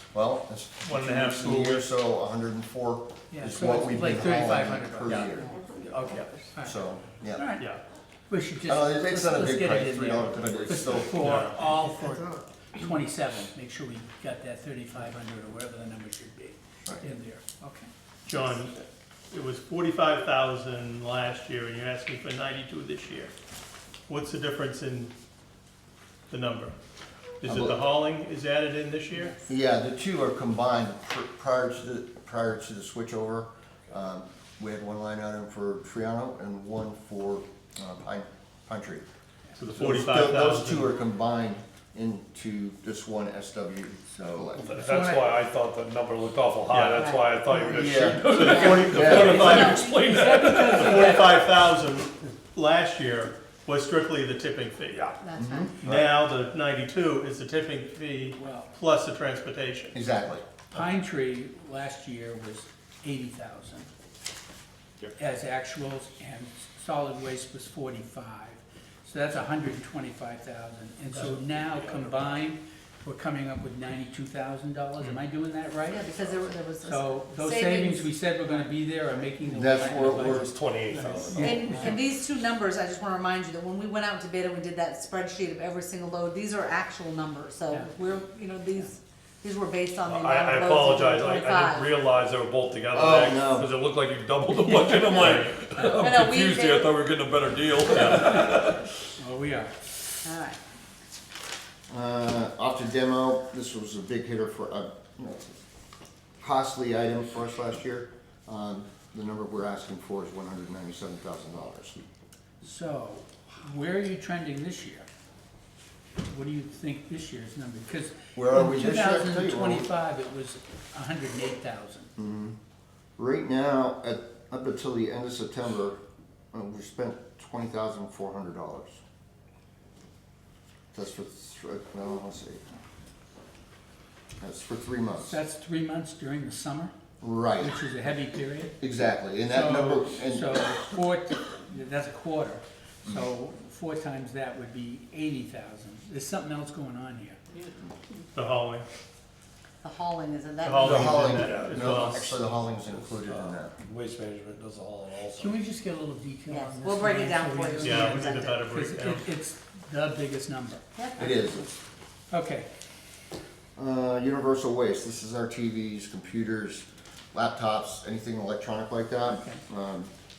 well, it's. One and a half two weeks a year, So hundred and four Yeah, is so what it's we've like been hauling 3,500 per bucks. year, Okay. so, All yeah. right, yeah. we should just, Uh, it's let's not a let's big get price, it in three there. dollars, but it's still, For all for twenty-seven, make sure we got that thirty-five hundred or whatever the number should be Right. in there, okay. John, it was forty-five thousand last year, and you're asking for ninety-two this year. What's the difference in the number? Is it the hauling is added in this year? yeah, the two are combined Pr- prior to, the prior to the switchover. Um, we had one line item for Triano and one for, uh, Pine, Pine Tree. So the So those- forty-five Those two thousand? are combined into this one SW, so. That's why I thought the number looked awful high, Yeah. that's why I thought you were gonna Yeah. shoot. Forty-five, explain that. The forty-five thousand last year was strictly the tipping fee. Yeah, That's right. Mm-hmm. Now, the ninety-two is the tipping fee Well, plus the transportation. Exactly. Pine Tree last year was eighty thousand Yep. as actuals, and solid waste was forty-five. So that's hundred and twenty-five thousand, and so now combined, we're coming up with ninety-two thousand dollars, am I Hmm. doing that right? Yeah, because there were- there was. this So those savings we said were gonna be there are making the. That's line where of we're- it budget. was twenty-eight thousand. And, and these two numbers, I just wanna remind you that when we went out to bid and we did that spreadsheet of every single load, these are actual numbers, so Yeah. we're, you know, these, these were based on the I, amount I of loads. apologize, I, I didn't realize they were both together, because it looked like you doubled the budget, I'm like, no, I'm we confused here, I did- thought we were getting a better deal. Well, we are. Alright, Uh, off to demo, this was a big hitter for, uh, you know, costly item for us last year. Um, the number we're asking for is one hundred ninety-seven thousand dollars. So, where are you trending this year? What do you think this year's number, because Where are in we two this year? I can thousand tell and you where we- twenty-five, it was hundred and eight thousand. Right now, at, up until the end of September, uh, we spent twenty thousand four hundred dollars. That's for, th- no, let's see. That's for three months. That's three months during the summer, Right, which is a heavy period. exactly, and that So- number, and So, four, that's a quarter, so four times that would be eighty thousand. There's something else going on here. The hauling, the hauling is in the that. The hauling's hauling, in that as no, well. actually, the hauling's included in that. Waste management does all in Can we just get a little detail Yes, on this? we'll break it down so we for you. understand? Yeah, we need a better Because breakdown. it, it's the biggest number. Yep. It is, it's, Okay, uh, universal waste, this is our TVs, computers, laptops, anything electronic like that. Okay. Um,